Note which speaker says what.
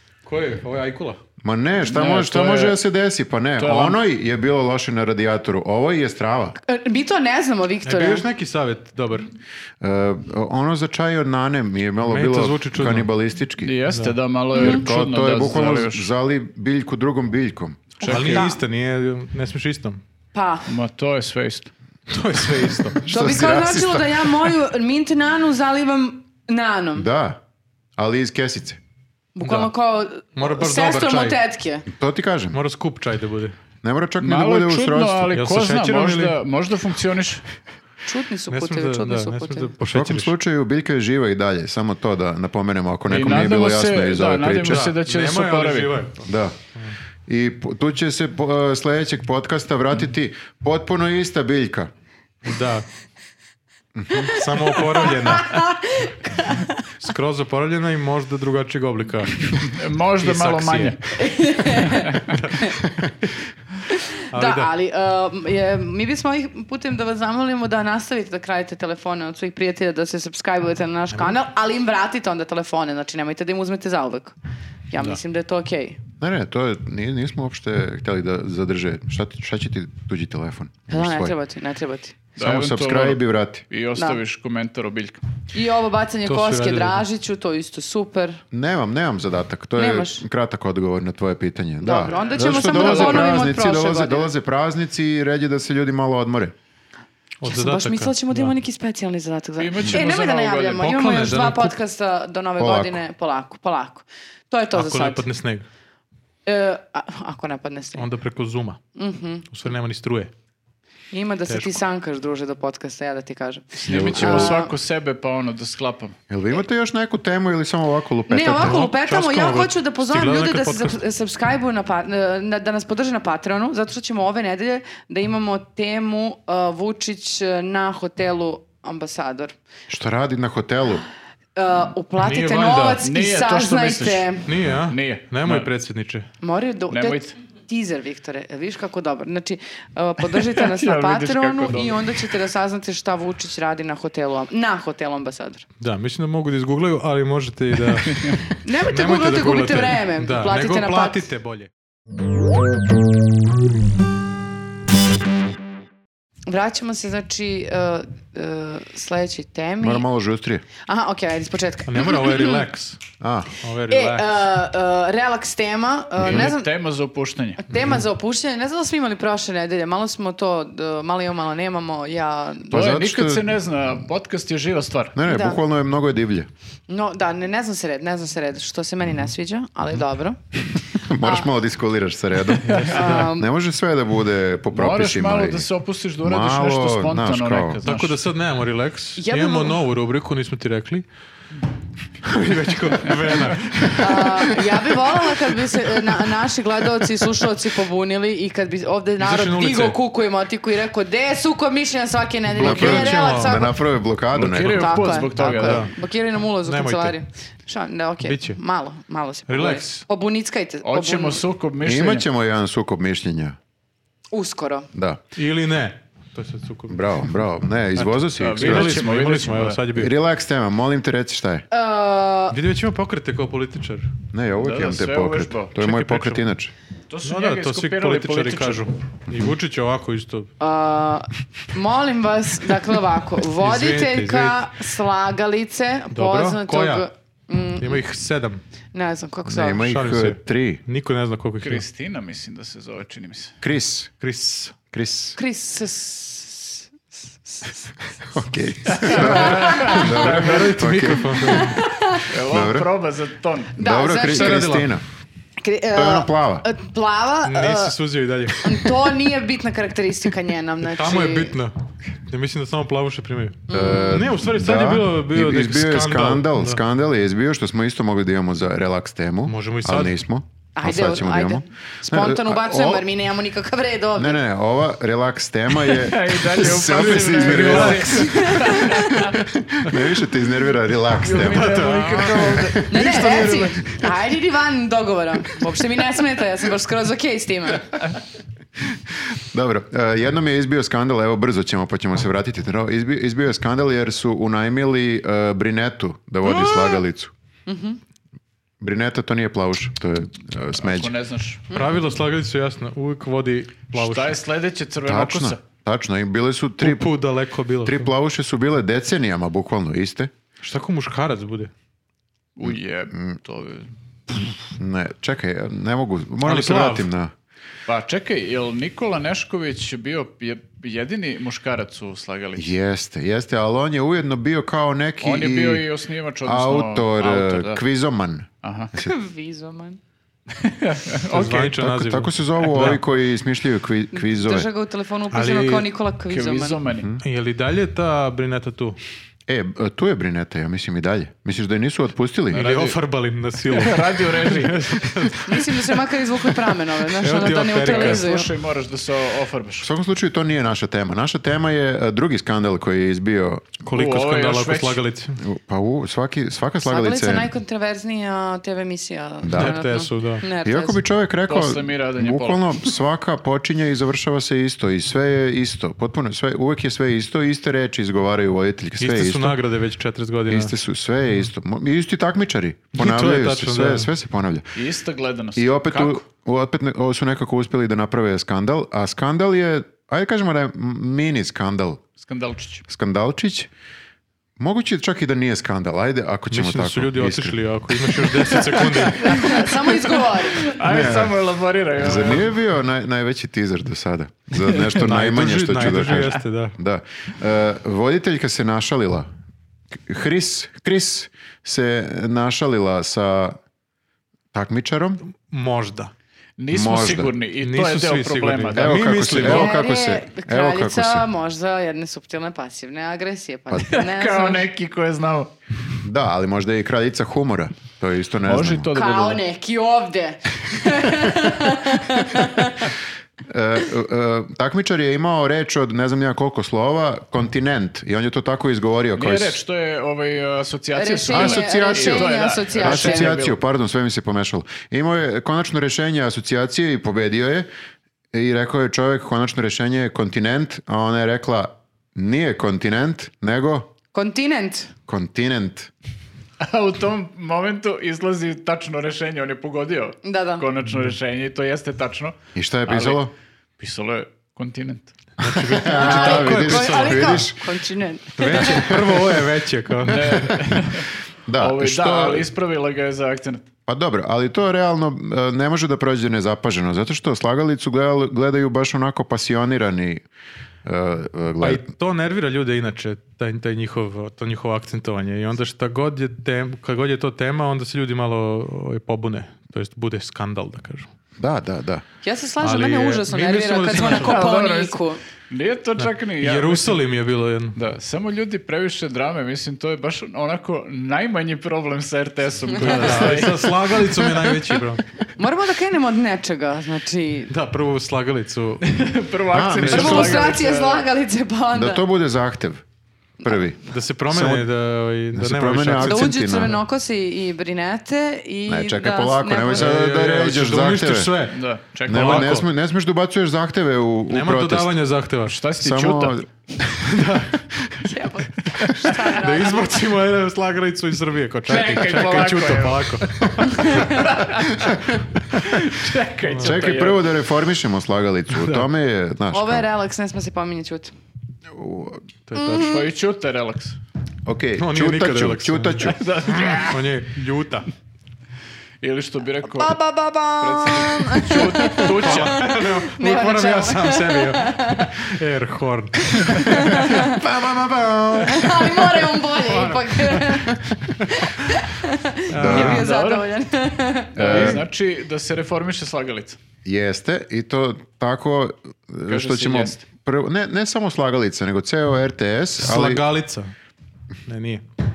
Speaker 1: Ko je? Ovo je ajkula?
Speaker 2: Ma ne, šta,
Speaker 3: Ne,
Speaker 2: može, šta
Speaker 3: to je-
Speaker 2: može da se desi? Pa ne,
Speaker 3: to je
Speaker 1: ono-
Speaker 3: vam-
Speaker 2: onoj je bilo loše na radijatoru, ovoj je strava.
Speaker 4: E, Mi to ne znamo,
Speaker 1: E, bio
Speaker 4: Viktore.
Speaker 1: još neki savjet, dobar.
Speaker 2: E, ono za čaj od nane mi je malo
Speaker 1: Meni to
Speaker 2: bilo
Speaker 1: zvuči čudno.
Speaker 2: kanibalistički.
Speaker 3: Jeste, da, malo je
Speaker 2: Kao
Speaker 3: čudno
Speaker 2: to je
Speaker 3: da
Speaker 2: bukvalno
Speaker 3: zalivaš.
Speaker 2: zali biljku drugom biljkom.
Speaker 1: Ali nije ista, nije, ne smiješ istom.
Speaker 4: Pa,
Speaker 3: Ma to je sve isto.
Speaker 1: To je sve isto.
Speaker 4: to bi
Speaker 2: si
Speaker 4: kao
Speaker 2: rasista?
Speaker 4: značilo da ja moju mint nanu zalivam nanom.
Speaker 2: Da, ali iz kesice.
Speaker 4: Bukvalno
Speaker 1: Da.
Speaker 4: kao
Speaker 1: Mora baš dobar
Speaker 4: sestrom
Speaker 1: čaj.
Speaker 4: od tetke.
Speaker 2: To ti kažem.
Speaker 1: Mora skup čaj da bude.
Speaker 2: Ne mora čak ni da
Speaker 3: Malo
Speaker 2: bude
Speaker 3: je
Speaker 2: u
Speaker 3: čudno,
Speaker 2: srodstvu.
Speaker 3: ali
Speaker 1: Jel
Speaker 3: ko
Speaker 1: sa
Speaker 3: zna,
Speaker 1: šećerom ili-
Speaker 3: možda, možda funkcioniš.
Speaker 4: Čudni su
Speaker 1: Ne smiješ
Speaker 4: putevi,
Speaker 1: da,
Speaker 4: čudni
Speaker 1: da,
Speaker 4: su
Speaker 1: ne smiješ da
Speaker 4: putevi.
Speaker 2: U svakom
Speaker 1: pošećeriš.
Speaker 2: slučaju, biljka je živa i dalje. Samo to da napomenemo ako
Speaker 3: I
Speaker 2: nekom nije bilo
Speaker 3: nadamo
Speaker 2: jasno
Speaker 3: se,
Speaker 2: iz
Speaker 3: da,
Speaker 2: ove priče.
Speaker 3: nadamo se da će da se
Speaker 1: Nema je, ali
Speaker 3: oporavi.
Speaker 1: živa je.
Speaker 2: Da. I po- tu će se po, e, sledećeg podcasta vratiti potpuno ista biljka.
Speaker 1: Da. Samo oporavljena. Skroz oporavljena i možda drugačijeg oblika.
Speaker 3: Možda
Speaker 1: I
Speaker 3: malo
Speaker 1: saksije.
Speaker 3: manje.
Speaker 1: Ali
Speaker 4: da,
Speaker 1: da.
Speaker 4: ali um, je, mi bismo ovih putem da vas zamolimo da nastavite da kradete telefone od svojih prijatelja, da se subscribe-ujete na naš kanal, ali im vratite onda telefone, znači nemojte da im uzmete zauvek. Ja mislim da je to okej.
Speaker 2: Ne, ne, to je, ni- nismo uopšte htjeli da zadrže. Šta, ti- šta će ti tuđi telefon?
Speaker 4: Pa da,
Speaker 2: Imaš
Speaker 4: ne
Speaker 2: svoj.
Speaker 4: treba ti, ne treba ti.
Speaker 2: Samo subscribe i vrati.
Speaker 3: I ostaviš komentar o biljkama.
Speaker 4: I ovo bacanje
Speaker 1: To su
Speaker 4: koske
Speaker 1: radili.
Speaker 4: Dražiću, to je isto super.
Speaker 2: Nemam, nemam zadatak. To je
Speaker 4: Nemaš?
Speaker 2: kratak odgovor na tvoje pitanje. Da.
Speaker 4: Dobro, onda ćemo
Speaker 2: Zato što
Speaker 4: samo da
Speaker 2: dolaze
Speaker 4: ponovimo od
Speaker 2: praznici,
Speaker 4: prošle
Speaker 2: dolaze,
Speaker 4: godine.
Speaker 2: dolaze praznici i red je da se ljudi malo odmore.
Speaker 1: Od
Speaker 4: ja sam baš
Speaker 1: zadataka.
Speaker 4: mislila da ćemo da imamo neki specijalni zadatak. Za... E,
Speaker 3: Imat ćemo za
Speaker 4: nemoj da
Speaker 3: Novu
Speaker 4: najavljamo,
Speaker 1: godinu.
Speaker 4: imamo
Speaker 1: Poklone
Speaker 4: još
Speaker 1: za
Speaker 4: dva
Speaker 1: neku-
Speaker 4: podcasta do nove
Speaker 2: Polako.
Speaker 4: godine. Polako, polako. To je to za
Speaker 1: Ako
Speaker 4: sad.
Speaker 1: ne padne sneg,
Speaker 4: E, a- ako ne padne sneg.
Speaker 1: onda preko Zuma. U stvari nema ni struje.
Speaker 4: Ima da se ti
Speaker 1: Teško. Pa
Speaker 4: sankaš, druže, do podcasta, ja da ti kažem.
Speaker 3: Snimit ćemo
Speaker 4: A-
Speaker 3: svako sebe pa ono da sklapam.
Speaker 2: Jel vi imate još neku temu ili samo ovako lupetate?
Speaker 4: Ne, ovako
Speaker 1: no,
Speaker 4: lupetamo, ja
Speaker 1: časkamo, bre.
Speaker 4: hoću da pozovem
Speaker 1: Stigla je
Speaker 4: ljude da
Speaker 1: nekad
Speaker 4: se sub- subscribe-uju na, pa- na- da nas podrže na Patreonu, zato što ćemo ove nedelje da imamo temu uh, Vučić uh, na hotelu ambasador.
Speaker 2: Što radi na hotelu?
Speaker 4: Uh, uplatite
Speaker 1: Nije valjda.
Speaker 4: novac i
Speaker 3: Nije to što
Speaker 4: saznajte.
Speaker 3: misliš.
Speaker 1: Nije, a?
Speaker 3: Nije.
Speaker 1: Nemoj,
Speaker 3: Ne.
Speaker 1: predsjedniče.
Speaker 4: Moraju da... to je
Speaker 3: Nemojte.
Speaker 4: Teaser, Viktore, E, viš kako dobar. Znači, uh, podržite nas
Speaker 3: Ja,
Speaker 4: na
Speaker 3: vidiš kako
Speaker 4: Patreonu
Speaker 3: dobro.
Speaker 4: i onda ćete da saznate šta Vučić radi na hotelu, am- na hotelu ambasador.
Speaker 1: Da, mislim da mogu da izgooglaju, ali možete i da...
Speaker 4: Nemojte,
Speaker 1: Nemojte
Speaker 4: googlate,
Speaker 1: da
Speaker 4: gubite
Speaker 1: googlate.
Speaker 4: vreme.
Speaker 1: Da,
Speaker 4: platite
Speaker 1: nego
Speaker 4: na Pat-
Speaker 1: platite bolje.
Speaker 4: Vraćamo se, znači, uh, uh, sledećoj temi.
Speaker 2: Moram malo žustrije.
Speaker 4: Aha, okej, ajde, iz početka.
Speaker 1: A ne mora, ovo je relax.
Speaker 2: A,
Speaker 1: Ovo je
Speaker 4: E,
Speaker 1: relax.
Speaker 4: uh, uh, relaks tema, uh, ne znam,
Speaker 3: Tema za opuštanje.
Speaker 4: tema za opuštanje, ne znam da smo imali prošle nedelje, malo smo to, d- malo imamo, malo nemamo, ja...
Speaker 2: Pa
Speaker 3: To je,
Speaker 2: zato
Speaker 3: nikad
Speaker 2: što-
Speaker 3: se ne zna, podcast je živa stvar.
Speaker 2: ne, ne,
Speaker 4: Da.
Speaker 2: bukvalno je mnogo je divlje.
Speaker 4: No, da, ne, ne znam se red, ne znam se red, što se meni ne sviđa,
Speaker 1: Mhm.
Speaker 4: ali dobro.
Speaker 2: Moraš malo da iskoliraš sa redom.
Speaker 4: Um,
Speaker 2: ne može sve da bude po
Speaker 3: Moraš
Speaker 2: propisima.
Speaker 3: malo
Speaker 2: i-
Speaker 3: da se opustiš da uradiš
Speaker 2: Malo,
Speaker 3: nešto
Speaker 2: znaš,
Speaker 3: spontano
Speaker 2: kao-
Speaker 3: nekad, znaš.
Speaker 1: Tako da sad nemamo relax.
Speaker 4: Ja bi
Speaker 1: Imamo
Speaker 4: mogla-
Speaker 1: novu rubriku, nismo ti rekli. I Već kao vena.
Speaker 4: a, ja bi voljela kad bi se e, na- naši gledalci i slušalci pobunili i kad bi ovde narod
Speaker 1: Izašli na ulice.
Speaker 4: digao kuku i motiku i rekao, de je suko mišljenja svake nedelje, gde
Speaker 2: Napravit
Speaker 4: je
Speaker 1: ćemo-
Speaker 4: relaks
Speaker 2: Da
Speaker 4: svakog
Speaker 2: naprave blokadu neku.
Speaker 3: Blokiraju.
Speaker 4: Tako
Speaker 3: put
Speaker 4: je,
Speaker 3: zbog
Speaker 4: tako
Speaker 3: toga,
Speaker 4: je.
Speaker 1: da.
Speaker 4: Blokiraju nam ulaz u
Speaker 1: Nemojte.
Speaker 4: kancelariju. Šta, ne, okej.
Speaker 1: Biće.
Speaker 4: Malo, malo se
Speaker 1: Relax.
Speaker 4: pobunite. Pobunickajte.
Speaker 3: Hoćemo
Speaker 4: pobun-
Speaker 3: sukob mišljenja.
Speaker 2: Imaćemo jedan sukob mišljenja.
Speaker 4: Uskoro.
Speaker 2: Da.
Speaker 1: Ili ne. To je sad sukob.
Speaker 2: Bravo, bravo. Ne, izvozo si.
Speaker 3: Da,
Speaker 2: ekstra.
Speaker 3: vidjet
Speaker 1: Imali
Speaker 3: ćemo,
Speaker 1: smo, imali
Speaker 3: vidjet
Speaker 1: smo,
Speaker 3: ćemo,
Speaker 1: evo
Speaker 3: da.
Speaker 1: sad je bio.
Speaker 2: Relax tema, molim te reci šta je.
Speaker 4: Uh,
Speaker 1: Vidim već ima pokrete kao političar.
Speaker 2: Ne, ja uvijek
Speaker 3: da,
Speaker 2: imam te
Speaker 3: sve
Speaker 2: pokret.
Speaker 3: uvežbao.
Speaker 2: To je moj
Speaker 1: Čekaj,
Speaker 2: pokret
Speaker 1: pričamo.
Speaker 2: inače.
Speaker 3: To su
Speaker 1: No
Speaker 3: njega
Speaker 1: da, to svi
Speaker 3: iskopirali
Speaker 1: političari
Speaker 3: političari.
Speaker 1: kažu. I Vučić je ovako isto.
Speaker 4: uh, molim vas, dakle ovako, voditeljka
Speaker 1: Izvinite, izvinite.
Speaker 4: slagalice
Speaker 1: Dobro,
Speaker 4: poznatog...
Speaker 1: koja? Ima ih sedam.
Speaker 4: Ne znam kako se
Speaker 2: Ne,
Speaker 4: zove.
Speaker 2: ima ih
Speaker 1: Šalim se.
Speaker 2: eh, tri.
Speaker 1: Niko ne zna koliko ih ima.
Speaker 3: Kristina mislim da se zove, čini mi se.
Speaker 2: Kris.
Speaker 1: Kris.
Speaker 2: Kris.
Speaker 4: Chris... s- s- s- s-
Speaker 2: Ok.
Speaker 1: Verujte mikrofon.
Speaker 3: Evo, ovo
Speaker 2: Dobro.
Speaker 3: proba za ton.
Speaker 4: Da,
Speaker 2: Dobro,
Speaker 4: znači-
Speaker 2: Kri-
Speaker 4: Šta je
Speaker 1: radila?
Speaker 2: Kristina.
Speaker 4: Kri-
Speaker 2: To je
Speaker 4: uh,
Speaker 2: ona plava.
Speaker 4: uh, Plava,
Speaker 1: Nisi suzio i dalje.
Speaker 2: Znači-
Speaker 4: uh, to nije bitna karakteristika njena. Znači...
Speaker 1: Tamo je bitna. Ja mislim da samo plavuše primaju.
Speaker 2: E,
Speaker 1: Ne, u stvari sad je
Speaker 2: da.
Speaker 1: bilo, bio
Speaker 2: I-
Speaker 1: neki
Speaker 2: izbio je
Speaker 1: skandal.
Speaker 2: skandal.
Speaker 1: Da.
Speaker 2: Skandal je izbio što smo isto mogli da imamo za relaks temu.
Speaker 1: Možemo i sad.
Speaker 2: Ali nismo. A
Speaker 4: Ajde,
Speaker 2: sad ćemo da
Speaker 4: ajde.
Speaker 2: imamo. Ne,
Speaker 4: Spontano
Speaker 2: a,
Speaker 4: ubacujemo,
Speaker 2: o-
Speaker 4: jer mi nemamo nikakav red
Speaker 2: Ne,
Speaker 4: ovdje.
Speaker 2: ne, ne, ova relaks tema je...
Speaker 3: E, I dalje
Speaker 2: Se opet si
Speaker 3: upamtim,
Speaker 2: iznervirala.
Speaker 3: relax.
Speaker 2: Ne više te iznervira relaks tema.
Speaker 4: Ne, ne, reci. Ajde idi van dogovora. Uopšte mi ne smeta, ja sam baš skroz okej s time.
Speaker 2: Dobro, e, jednom je izbio skandal, evo brzo ćemo pa ćemo se vratiti. No, izbio, izbio je skandal jer su unajmili e, Brinetu da vodi slagalicu. Brineta to nije plavuš, to je e, smeđe.
Speaker 3: Ako ne znaš.
Speaker 1: Pravilo slagali su jasno. Uvijek vodi plavuše.
Speaker 3: Šta je sledeće crveno
Speaker 2: Tačno,
Speaker 3: kosa?
Speaker 2: tačno. I bile su tri,
Speaker 1: Put daleko bilo.
Speaker 2: tri plavuše su bile decenijama, bukvalno iste.
Speaker 1: Šta ko muškarac bude?
Speaker 2: Mm.
Speaker 3: Uje, to je...
Speaker 2: Ne, čekaj, ja ne mogu, moram
Speaker 1: Ali
Speaker 2: da se
Speaker 1: plav.
Speaker 2: vratim na...
Speaker 3: Pa čekaj, jel Nikola Nešković bio je- jedini muškarac u slagalici?
Speaker 2: Jeste, jeste, ali on je ujedno bio kao neki...
Speaker 3: On je bio i osnivač, odnosno...
Speaker 2: autor, e,
Speaker 3: da.
Speaker 2: kvizoman.
Speaker 3: Aha.
Speaker 4: Vizoman.
Speaker 1: To je zvaničan
Speaker 2: Tako,
Speaker 1: naziv.
Speaker 2: tako se
Speaker 3: E,
Speaker 2: zovu
Speaker 1: Da.
Speaker 2: ovi koji smišljaju kvi- kvizove.
Speaker 4: Drža ga u telefonu upisano
Speaker 1: Ali-
Speaker 4: kao Nikola Kvizoman.
Speaker 3: Kvizomani.
Speaker 2: Mhm.
Speaker 1: Je li dalje ta brineta tu?
Speaker 2: E, b- tu je Brineta, ja mislim i dalje. Misliš da je nisu otpustili?
Speaker 1: Ili ofarbali na silu?
Speaker 3: Radi u režiji.
Speaker 4: Mislim da se makar izvukli pramenove, znaš,
Speaker 1: Evo
Speaker 4: ono
Speaker 1: ti
Speaker 4: da
Speaker 1: ova
Speaker 4: ne
Speaker 1: perika.
Speaker 4: utilizuju.
Speaker 3: Slušaj, moraš da se
Speaker 2: U
Speaker 3: ofarbaš.
Speaker 2: svakom slučaju to nije naša tema. Naša tema je e, drugi skandal koji je izbio
Speaker 1: Koliko
Speaker 3: U, ovo je
Speaker 1: skandala
Speaker 3: još
Speaker 1: oko
Speaker 3: veći.
Speaker 1: slagalice?
Speaker 2: u- pa u svaki svaka slagalica.
Speaker 4: Slagalica je
Speaker 2: je-
Speaker 4: najkontraverznija TV emisija.
Speaker 2: Da.
Speaker 1: Na
Speaker 4: trenutno.
Speaker 1: RTS-u, da.
Speaker 4: Na RTS-u.
Speaker 2: Iako bi čovjek rekao,
Speaker 3: Posle mira da nje
Speaker 2: bukvalno svaka počinje i završava se isto i sve je isto. Potpuno sve, uvek je sve isto, iste reči izgovaraju voditeljke, sve
Speaker 1: Iste
Speaker 2: je
Speaker 1: su
Speaker 2: isto.
Speaker 1: nagrade već 40 godina.
Speaker 2: Iste su, sve je isto. Mo- Isti takmičari. Ponavljaju
Speaker 1: tačno,
Speaker 2: se, sve,
Speaker 1: da.
Speaker 2: sve se ponavlja.
Speaker 3: I Ista gledanost.
Speaker 2: I opet,
Speaker 3: Kako?
Speaker 2: u, u- opet ne- ovo su nekako uspjeli da naprave skandal, a skandal je, ajde kažemo da je m- mini skandal
Speaker 3: Skandalčić.
Speaker 2: Skandalčić. Moguće je čak i da nije skandal, ajde, ako ćemo
Speaker 1: Mislim
Speaker 2: tako.
Speaker 1: da su ljudi
Speaker 2: iskreno.
Speaker 1: otišli ako imaš još 10 sekundi.
Speaker 4: Samo izgovori.
Speaker 3: Ajde, samo elaboriraj. ovo.
Speaker 2: Zar nije bio naj, najveći teaser do sada? Za nešto najmanje što ću da
Speaker 1: najduži
Speaker 2: kažem.
Speaker 1: jeste, da.
Speaker 2: Da. E, voditeljka se našalila. Chris, Chris se našalila sa takmičarom.
Speaker 1: Možda.
Speaker 3: Nismo
Speaker 2: Možda.
Speaker 3: sigurni i to
Speaker 1: Nisu
Speaker 3: je deo
Speaker 1: svi sigurni.
Speaker 3: problema. Da.
Speaker 2: Evo
Speaker 1: mi
Speaker 2: kako se-
Speaker 1: mislimo.
Speaker 2: evo
Speaker 4: Jer
Speaker 2: kako
Speaker 4: je
Speaker 2: se, evo
Speaker 4: kraljica
Speaker 2: kako se.
Speaker 4: možda jedne suptilne pasivne agresije. Pa ne
Speaker 3: Kao
Speaker 4: znam.
Speaker 3: neki ko je znao.
Speaker 2: Da, ali možda je i kraljica humora. To je isto ne
Speaker 3: Može
Speaker 2: znamo.
Speaker 3: to da bude.
Speaker 4: Kao
Speaker 3: da.
Speaker 4: neki ovde.
Speaker 2: E, e, takmičar je imao reč od ne znam ja koliko slova, kontinent. I on je to tako izgovorio. kao
Speaker 3: Nije
Speaker 2: iz-
Speaker 3: reč, to je ovaj, asocijacija. E, su-
Speaker 4: Rešenje,
Speaker 2: Asocijaciju.
Speaker 4: rešenje,
Speaker 2: To je, da.
Speaker 4: asocijacija.
Speaker 3: Asocijacija.
Speaker 2: Asocijaciju, pardon, sve mi se pomešalo. Imao je konačno rešenje asocijacije i pobedio je. I rekao je čovjek, konačno rešenje je kontinent, a ona je rekla, nije kontinent, nego
Speaker 4: Kontinent.
Speaker 2: kontinent.
Speaker 3: A u tom momentu izlazi tačno rešenje, on je pogodio
Speaker 4: Da, da.
Speaker 3: konačno rešenje i to jeste tačno.
Speaker 2: I šta je pisalo?
Speaker 3: Pisalo je kontinent.
Speaker 2: A,
Speaker 4: Ali,
Speaker 2: Znači, vidiš,
Speaker 4: ko- ali kao,
Speaker 2: vidiš.
Speaker 4: kontinent.
Speaker 1: Veće, prvo ovo je veće. Kao.
Speaker 2: Da,
Speaker 3: Ovaj,
Speaker 2: što,
Speaker 3: Da, ali ispravila ga je za akcent.
Speaker 2: Pa dobro, ali to realno e, ne može da prođe nezapaženo, zato što slagalicu gledal- gledaju baš onako pasionirani e, e,
Speaker 1: Pa i
Speaker 2: gled-
Speaker 1: to nervira ljude inače, taj, taj njihov, to njihovo akcentovanje. I onda šta god je, tem, kad god je to tema, onda se ljudi malo ovaj, pobune. To jest bude skandal, da kažem.
Speaker 2: Da, da, da.
Speaker 4: Ja se slažem,
Speaker 1: Ali,
Speaker 4: mene
Speaker 1: e,
Speaker 4: užasno
Speaker 1: mi
Speaker 4: nervira
Speaker 1: mislimo da
Speaker 4: kad
Speaker 1: se
Speaker 4: smo na
Speaker 1: našao.
Speaker 4: Koponiku.
Speaker 3: Nije to čak ni... ja mislim-
Speaker 1: Jerusalim je bilo jedno.
Speaker 3: Da, samo ljudi previše drame, mislim, to je baš onako najmanji problem sa RTS-om koji postoji.
Speaker 1: Da, sa slagalicom je najveći problem.
Speaker 4: Moramo da krenemo od nečega, znači...
Speaker 1: Da, prvo slagalicu.
Speaker 3: Prvo
Speaker 2: A,
Speaker 3: akcent
Speaker 2: mislim-
Speaker 3: je
Speaker 4: Prvo
Speaker 2: slagalice.
Speaker 4: ilustracije slagalice, pa onda...
Speaker 2: Da to bude zahtev prvi.
Speaker 1: Da se promene,
Speaker 2: Samo-
Speaker 1: da, ovaj, da,
Speaker 2: se
Speaker 1: nema više
Speaker 2: promene
Speaker 1: akcenta.
Speaker 4: Da uđu
Speaker 2: akcentina.
Speaker 4: crvenokosi i brinete i
Speaker 2: Ne, čekaj
Speaker 4: da
Speaker 2: polako,
Speaker 4: ne
Speaker 2: nemoj
Speaker 4: bude-
Speaker 2: sad
Speaker 1: E,
Speaker 2: da
Speaker 1: e,
Speaker 2: ređaš
Speaker 1: da uništiš
Speaker 2: zahteve.
Speaker 1: sve.
Speaker 3: Da, čekaj.
Speaker 2: Ne,
Speaker 1: Ovako.
Speaker 2: ne, sme, ne smeš da ubacuješ zahteve u, u
Speaker 1: Nema
Speaker 2: protest.
Speaker 1: dodavanja zahteva.
Speaker 3: Šta si ti
Speaker 2: Samo-
Speaker 3: Ćuta?
Speaker 4: Jebote, šta je
Speaker 1: Da
Speaker 4: radila?
Speaker 1: izbacimo jedan slagalicu iz Srbije. Ko, čekaj,
Speaker 3: Čekaj,
Speaker 1: čekaj, čekaj,
Speaker 3: polako,
Speaker 1: Ćuto,
Speaker 3: evo.
Speaker 1: polako.
Speaker 3: Čekaj, Ćuta,
Speaker 2: Čekaj
Speaker 3: je.
Speaker 2: prvo da reformišemo slagalicu. U tome je, znaš,
Speaker 4: Ovo je
Speaker 2: kao-
Speaker 4: relaks, ne smo se pominjati ćut.
Speaker 1: To je tačno.
Speaker 3: Pa i Ćuta je relaks.
Speaker 2: Okej,
Speaker 1: On nije nikad
Speaker 2: čutaću,
Speaker 1: relaksan.
Speaker 2: čutaću.
Speaker 3: Da.
Speaker 1: On je ljuta.
Speaker 3: Ili što bi rekao...
Speaker 4: Ba, ba, ba, Pa, ba.
Speaker 3: Ćuta, tuća.
Speaker 4: Nema na
Speaker 1: Moram
Speaker 4: čemu.
Speaker 1: ja sam sebi. ja. Air horn.
Speaker 2: Pa, pa, pa, pa.
Speaker 4: Ali moraju on bolje ipak. Nije bio
Speaker 3: Dobro.
Speaker 4: zadovoljan.
Speaker 3: E, Znači, da se reformiše slagalica.
Speaker 2: Jeste, i to tako e,
Speaker 3: Kaže
Speaker 2: što
Speaker 3: se
Speaker 2: ćemo...
Speaker 3: jeste.
Speaker 2: Prvo, ne, ne samo slagalica, nego ceo RTS, ali...
Speaker 1: Slagalica. Ne, nije.